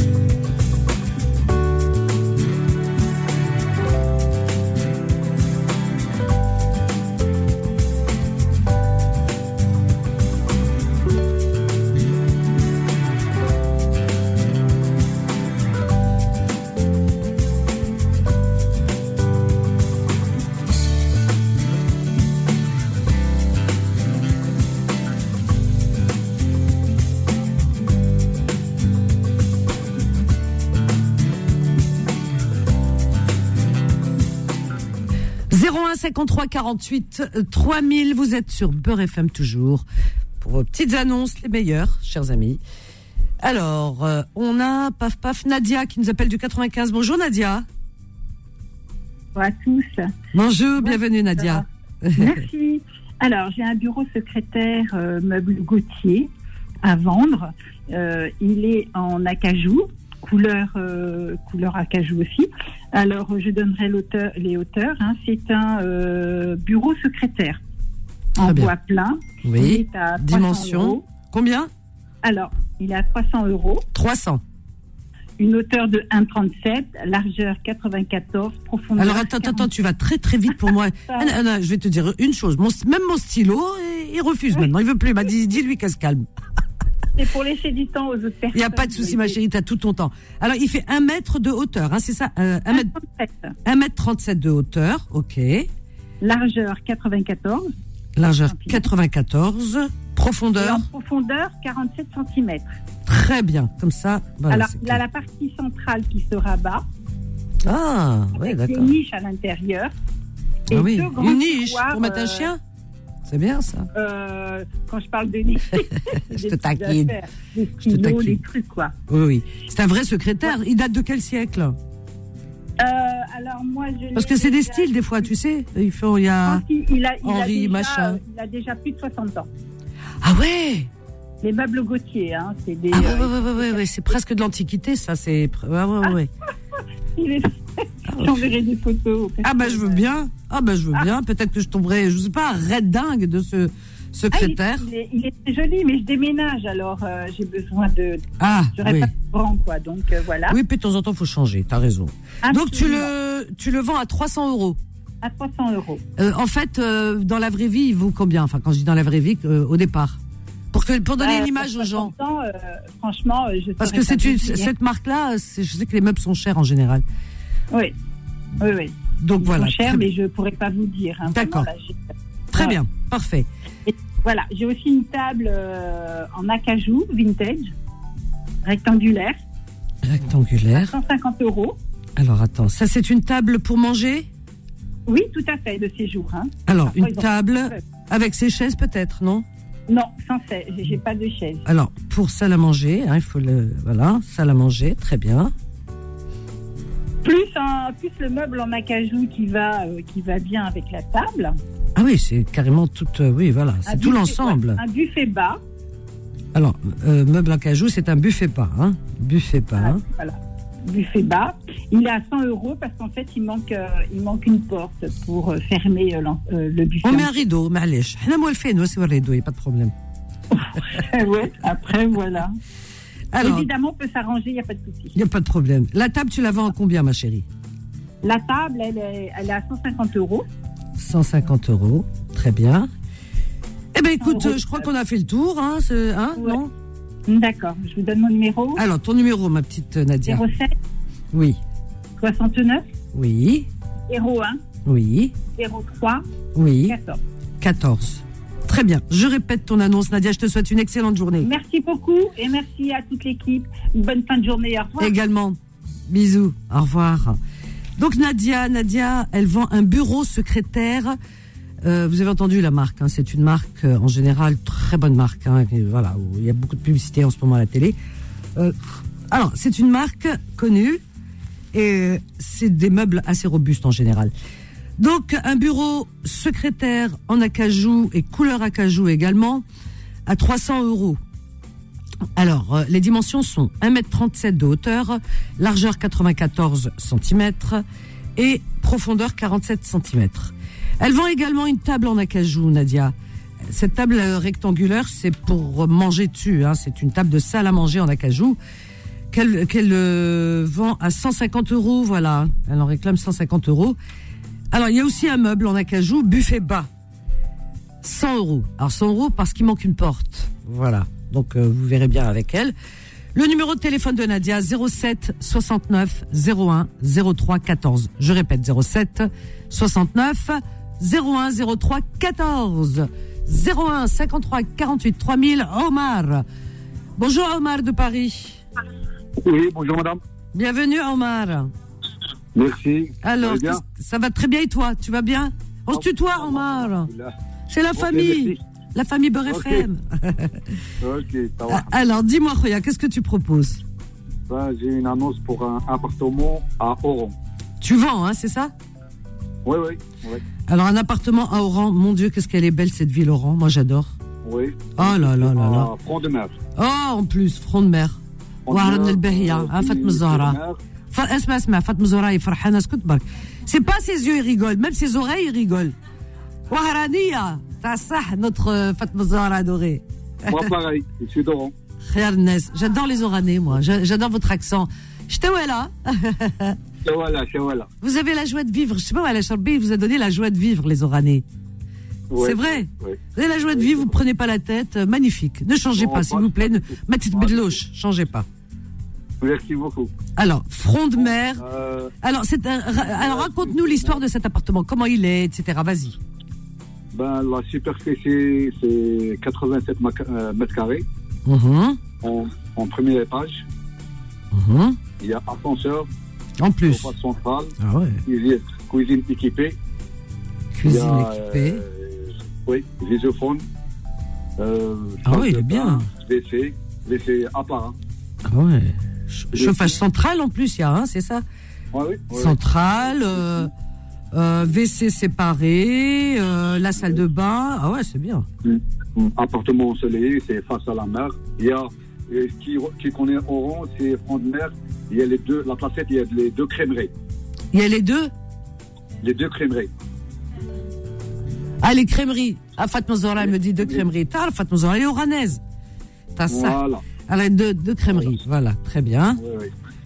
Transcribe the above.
« 01 53 48 3000, vous êtes sur Beurre FM toujours pour vos petites annonces, les meilleures, chers amis. Alors, euh, on a paf paf Nadia qui nous appelle du 95. Bonjour Nadia. Bonjour à tous. Bonjour, bienvenue Nadia. Merci. Alors, j'ai un bureau secrétaire euh, meuble Gautier à vendre. Euh, il est en acajou, couleur, euh, couleur acajou aussi. Alors, euh, je donnerai l'auteur, les auteurs. hein. C'est un euh, bureau secrétaire en Très bien. bois plein. Il Oui. est à 300 Dimension. euros. Combien Alors, il est à 300 euros. 300. Une hauteur de 1,37, largeur 94, profondeur. Alors attends, attends, attends, tu vas très très vite pour moi. Ah, non, non, je vais te dire une chose. Mon- même mon stylo, eh, il refuse maintenant. Il veut plus. Il m'a dit, dis-lui qu'elle se calme. C'est pour laisser du temps aux autres personnes. Il n'y a pas de souci, ma chérie, t'as tout ton temps. Alors, il fait 1 mètre de hauteur, hein, c'est ça euh, 1 mètre 1,37. 1 mètre 37 de hauteur, ok. Largeur 94 Largeur Tant pis. 94. et Profondeur, en profondeur 47 cm. très bien. Comme ça, voilà. Alors Ah, c'est il a clair. la partie centrale qui se rabat, Ah, oui, avec des d'accord. niches à l'intérieur. Ah oui, deux grands Une niche tiroirs, pour mettre un euh, chien C'est bien ça. euh, quand je parle de niche, Je des te petites taquine. affaires, Des Je te stylos, taquine. les trucs quoi. Oui, oui. C'est un vrai secrétaire. Il date de quel siècle Euh, alors moi je Parce l'ai que c'est des déjà- styles, des fois, tu sais. Il faut, il y Je a. pense qu'il- il a, il a Henri, déjà, machin. euh, il a déjà plus de 60 ans. Ah ouais Les meubles Gautier, hein, c'est des. Ah ouais, euh, ouais, ouais, ouais, ouais, ouais, c'est presque de l'antiquité, ça. C'est. pr- Ah ouais, ouais, ouais. il est- J'enverrai des photos. aux Ah bah je personnes. veux bien. Ah bah je veux bien. Peut-être que je tomberai, je sais pas, raide dingue de ce Ah, il, secrétaire. il est, il est très joli, mais je déménage alors euh, j'ai besoin de. Ah, J'aurais oui. pas de grand quoi, donc euh, voilà. Oui, puis de temps en temps, faut changer. T'as raison. Donc tu Ah, Absolument. le, tu le vends à 300 euros. à 300 euros. Euh, en fait, euh, dans la vraie vie, il vaut combien Enfin, quand je dis dans la vraie vie, euh, au départ, pour que pour donner Euh, une image aux pour gens. 60 ans, euh, franchement, euh, je Parce saurais que c'est pas une, vous dire. cette marque-là, c'est- je sais que les meubles sont chers en général. Oui, oui, oui. Donc Ils voilà. sont chers, très, mais je pourrais pas vous dire. hein. Vraiment, D'accord. là, j'ai- très ouais. bien, parfait. Voilà, j'ai aussi une table euh, en acajou vintage, rectangulaire, Rectangulaire. 150 euros. Alors attends, ça c'est une table pour manger Oui, tout à fait, de séjour. hein. Alors, Parfois, une ils ont- table avec ses chaises peut-être, non Non, sans chaise. J'ai- J'ai pas de chaise. Alors, pour salle à manger, hein, il faut le. Voilà, salle à manger, très bien. Plus, un- plus le meuble en acajou qui va, euh, qui va bien avec la table. Ah oui, c'est carrément tout. euh, oui, voilà, Un c'est tout buffet- l'ensemble. ouais, un buffet bas. Alors, euh, meuble à cajou, c'est un buffet pas, hein Buffet pas. hein. Voilà. Buffet bas. Il est à 100 euros parce qu'en fait, il manque, euh, il manque une porte pour euh, fermer euh, l'en- euh, le buffet. On met un rideau, معليش. حنا موالفين, ouais, c'est un rideau, il n'y a pas de problème. Ouais, après, voilà. Alors, il Évidemment, on peut s'arranger, il n'y a pas de souci. n'y a pas de problème. La table, tu la vends en combien, ma chérie La table, elle est, elle est à 150 euros. 150 euros, très bien. Eh bien, écoute, euros. euh, je crois qu'on a fait le tour, hein, ce- hein, Ouais. non D'accord, je vous donne mon numéro. Alors, ton numéro, ma petite euh, Nadia. 07 Oui, 69 oui, 01 oui, 03 oui. 14. 14. Très bien. Je répète ton annonce, Nadia. Je te souhaite une excellente journée. Merci beaucoup et merci à toute l'équipe. Une bonne fin de journée. Au revoir. Également. Bisous. Au revoir. Donc, Nadia, Nadia, elle vend un bureau secrétaire. Euh, vous avez entendu la marque. hein. C'est une marque, euh, en général, très bonne marque. hein. Et voilà. où Il y a beaucoup de publicité en ce moment à la télé. Euh, alors, c'est une marque connue. Et c'est des meubles assez robustes en général. Donc, un bureau secrétaire en acajou et couleur acajou également à 300 euros. Alors, euh, les dimensions sont 1m37 de hauteur, largeur 94 cm et profondeur 47 cm. Elle vend également une table en acajou, Nadia. Cette table euh, rectangulaire, c'est pour manger dessus. hein. C'est une table de salle à manger en acajou qu'elle qu'elle, euh, vend à 150 euros. Voilà, elle en réclame 150 euros. Alors, il y a aussi un meuble en acajou, buffet bas. 100 euros. Alors 100 euros parce qu'il manque une porte. Voilà. Donc euh, vous verrez bien avec elle. Le numéro de téléphone de Nadia 07 69 01 03 14. Je répète 07 69 01 03 14. 01 53 48 3000 Omar. Bonjour Omar de Paris. Oui, bonjour madame. Bienvenue Omar. Merci. Alors Ça va bien Ah, qu'est-ce- ça va très bien et toi Tu vas bien On se tutoie Omar. C'est la Ok, famille. La famille Beurre Ok. FM. merci. Ok, ça va. Ah, Alors, dis-moi, Roya, qu'est-ce que tu proposes Ben, J'ai une annonce pour un appartement à Oran. Tu vends, hein, c'est ça Oui, oui, oui. Alors, un appartement à Oran, mon Dieu, qu'est-ce qu'elle est belle cette ville, Oran. Moi, j'adore. oui. Oh là là là là. À Front de mer. Oh, en plus, front de mer. وعرض euh, البهية، عفت من الزهرة. hein, Fa- Esma, esma, Fatma Zoraï, Farhana, Skoutbark. C'est pas ses yeux, ils rigolent. Même ses oreilles, ils rigolent. Waharania, t'as ça, notre euh, Fatma Zahra adorée. Moi, pareil, je suis d'Oran. Khayar Nes. J'adore les Oranais, moi. J'a- J'adore votre accent. là Chawala, Chawala. hein vous avez la joie de vivre. Je sais pas, la Charbi vous a donné la joie de vivre, les Oranais. Ouais. C'est vrai Ouais. Vous avez la joie de Oui, vivre, c'est vous prenez pas la tête. euh, magnifique. Ne changez Non, pas, s'il pas- vous plaît. Ne, ma petite pas- bedeloche, changez pas. Merci beaucoup. Alors, front de mer. Euh, Alors, c'est un- ra- alors raconte-nous l'histoire de cet appartement. Comment il est, etc. Vas-y. ben, la superficie, c'est 87 ma- euh, mètres carrés Mhm, en, en premier étage. mhm. Il y a ascenseur, En plus. sofa central, Ah ouais. cuisine, cuisine équipée. Il y Cuisine a, équipée. euh, oui, visiophone. Euh, Ah salle oui, il de est bain, bien. WC, WC à part. hein. Ah ouais. Ch- Chauffage central en plus, il y a un, c'est ça Ouais, Ah oui, oui, Centrale, euh, euh, WC séparé, euh, la salle de bain. Ah ouais, c'est bien. oui. Appartement ensoleillé, c'est face à la mer. Il y a, euh, qui, qui connaît Oran, c'est front de mer. Il y a les deux, la placette, il y a les deux crèmeries. Il y a les deux Les deux crèmeries. Ah, les crèmeries. Ah, Fatma Zahra, elle me dit deux crèmeries. T'as, Fatma Zahra, elle est oranaise. T'as Ah, ça. Voilà. Elle a deux, deux crèmeries. Voilà, très bien. Oui, oui.